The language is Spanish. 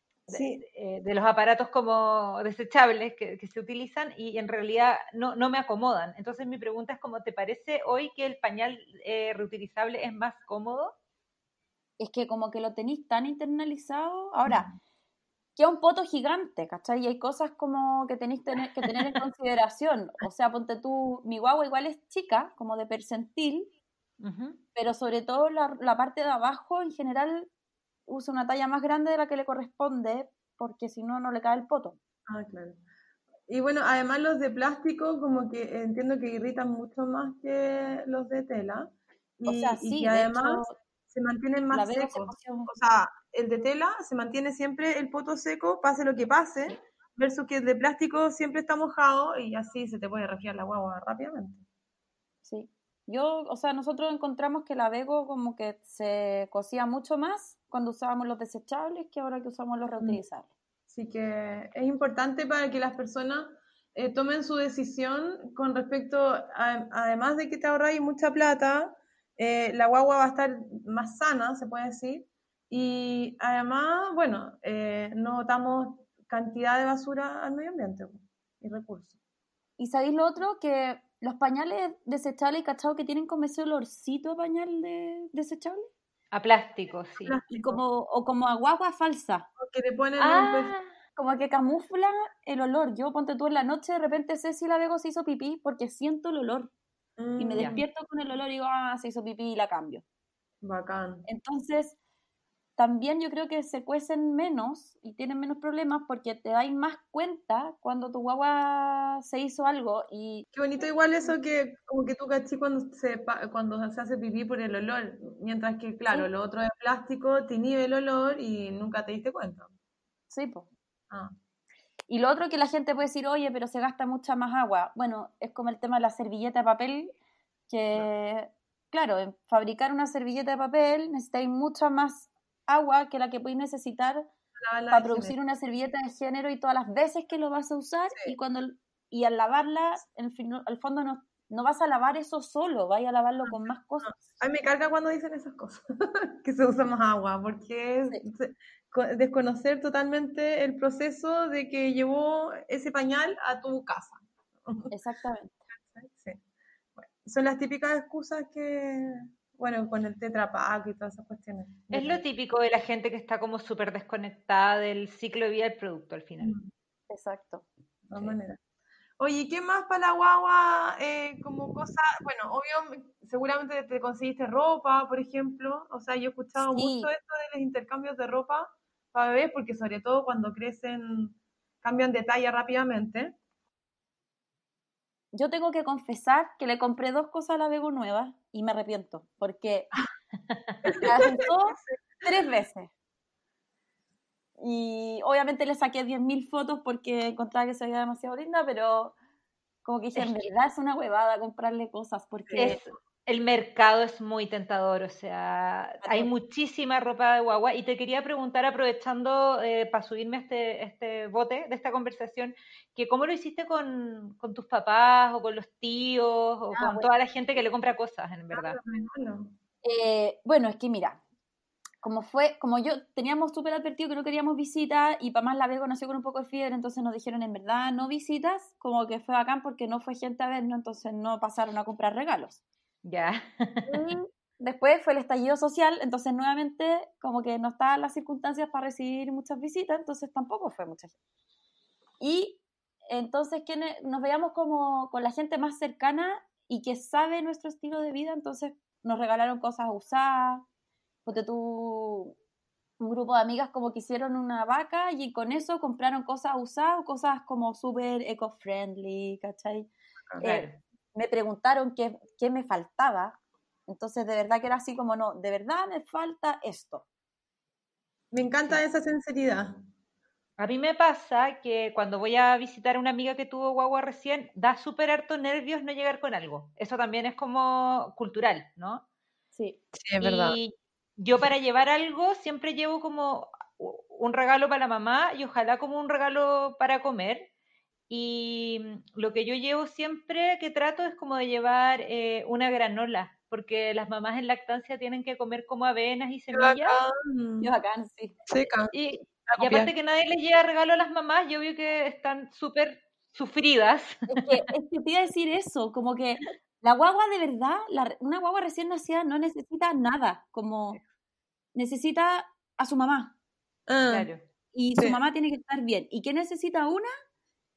eh, de, los aparatos como desechables que, se utilizan y en realidad no, no, me acomodan. Entonces mi pregunta es como, ¿te parece hoy que el pañal eh, reutilizable es más cómodo? Es que como que lo tenéis tan internalizado. Ahora, que es un poto gigante, ¿cachai? Y hay cosas como que tenéis que tener en consideración. O sea, ponte tú, mi guagua igual es chica, como de percentil, pero sobre todo la, parte de abajo en general usa una talla más grande de la que le corresponde porque si no, no le cae el poto. Ah, claro. Y bueno, además los de plástico como que entiendo que irritan mucho más que los de tela. Y, o sea, sí, y además se mantienen más secos. O sea, el de tela se mantiene siempre el poto seco, pase lo que pase, versus que el de plástico siempre está mojado y así se te puede resfriar la guagua rápidamente. Sí. Yo, o sea, nosotros encontramos que la Vego como que se cosía mucho más cuando usábamos los desechables que ahora que usamos los mm. reutilizables. Así que es importante para que las personas eh, tomen su decisión con respecto, a, además de que te ahorráis mucha plata, eh, la guagua va a estar más sana, se puede decir, y además, bueno, eh, no damos cantidad de basura al medio ambiente y recursos. Y sabéis lo otro, que los pañales desechables, ¿cachado? Que tienen como ese olorcito a pañal de, desechable. A plástico, sí. Y como, o como a guagua falsa. Que le ponen ah, Como que camufla el olor. Yo, ponte tú en la noche, de repente sé si la vego se hizo pipí porque siento el olor. y me mm. despierto con el olor y digo, ah, se hizo pipí y la cambio. Bacán. Entonces, también yo creo que se cuecen menos y tienen menos problemas porque te dais más cuenta cuando tu guagua se hizo algo y... Qué bonito igual eso que como que tú cachí cuando se, cuando se hace pipí por el olor, mientras que claro, lo otro de plástico te inhibe el olor y nunca te diste cuenta. Sí, pues. Y lo otro que la gente puede decir, oye, pero se gasta mucha más agua. Bueno, es como el tema de la servilleta de papel, que claro, en fabricar una servilleta de papel necesitáis mucha más agua que la que podéis necesitar para producir género. una servilleta de género y todas las veces que lo vas a usar Sí. y cuando y al lavarla, en no- al fondo no, no vas a lavar eso solo, vas a lavarlo con más cosas. A mí me carga cuando dicen esas cosas, que se usa más agua, porque es Sí. se- desconocer totalmente el proceso de que llevó ese pañal a tu casa. Exactamente. Sí. Bueno, son las típicas excusas que, bueno, con el Tetra Pak y todas esas cuestiones. Es lo típico de la gente que está como súper desconectada del ciclo de vida del producto al final. Mm, Exacto. De todas Sí. maneras. Oye, ¿y ¿qué más para la guagua? Eh, como cosa, bueno, obvio, seguramente te conseguiste ropa, por ejemplo. O sea, yo he escuchado Sí. mucho esto de los intercambios de ropa para bebés, porque sobre todo cuando crecen, cambian de talla rápidamente. Yo tengo que confesar que le compré dos cosas a la Bego nueva y me arrepiento, porque las usó tres veces. Y obviamente le saqué 10.000 fotos porque encontraba que se veía demasiado linda, pero como que dije, en verdad es una huevada comprarle cosas porque el mercado es muy tentador, o sea, hay muchísima ropa de guagua y te quería preguntar, aprovechando eh, para subirme a este, este bote de esta conversación, que cómo lo hiciste con, con tus papás o con los tíos o Ah, con bueno. toda la gente que le compra cosas, en verdad. Bueno, Eh, bueno, es que mira, como fue, como yo teníamos súper advertido que no queríamos visitas y para más la Bego nació con un poco de fiebre, entonces nos dijeron en verdad no visitas, como que fue bacán porque no fue gente a vernos, entonces no pasaron a comprar regalos. Ya. Y después fue el estallido social, entonces nuevamente como que no estaban las circunstancias para recibir muchas visitas, entonces tampoco fue mucha gente. Y entonces ¿quiénes- nos veíamos como con la gente más cercana y que sabe nuestro estilo de vida, entonces nos regalaron cosas usadas, porque tú, un grupo de amigas como que hicieron una vaca y con eso compraron cosas usadas, cosas como súper eco-friendly, ¿cachai? Claro. Eh, me preguntaron qué, qué me faltaba, entonces de verdad que era así como, no, de verdad me falta esto. me encanta esa sinceridad. A mí me pasa que cuando voy a visitar a una amiga que tuvo guagua recién, da súper harto nervios no llegar con algo. Eso también es como cultural, ¿no? Sí, Sí, es verdad. Y yo para llevar algo siempre llevo como un regalo para la mamá y ojalá como un regalo para comer. Y mm, lo que yo llevo siempre que trato es como de llevar eh, una granola, porque las mamás en lactancia tienen que comer como avenas y Qué semillas. bacán. yo acá sí. Seca. Y, y aparte que nadie les lleva regalo a las mamás, yo veo que están súper sufridas. Es que, es que te iba a decir eso, como que la guagua de verdad, la- una guagua recién nacida no necesita nada, como necesita a su mamá Ah, Claro. y Sí. su mamá tiene que estar bien. ¿Y qué necesita una?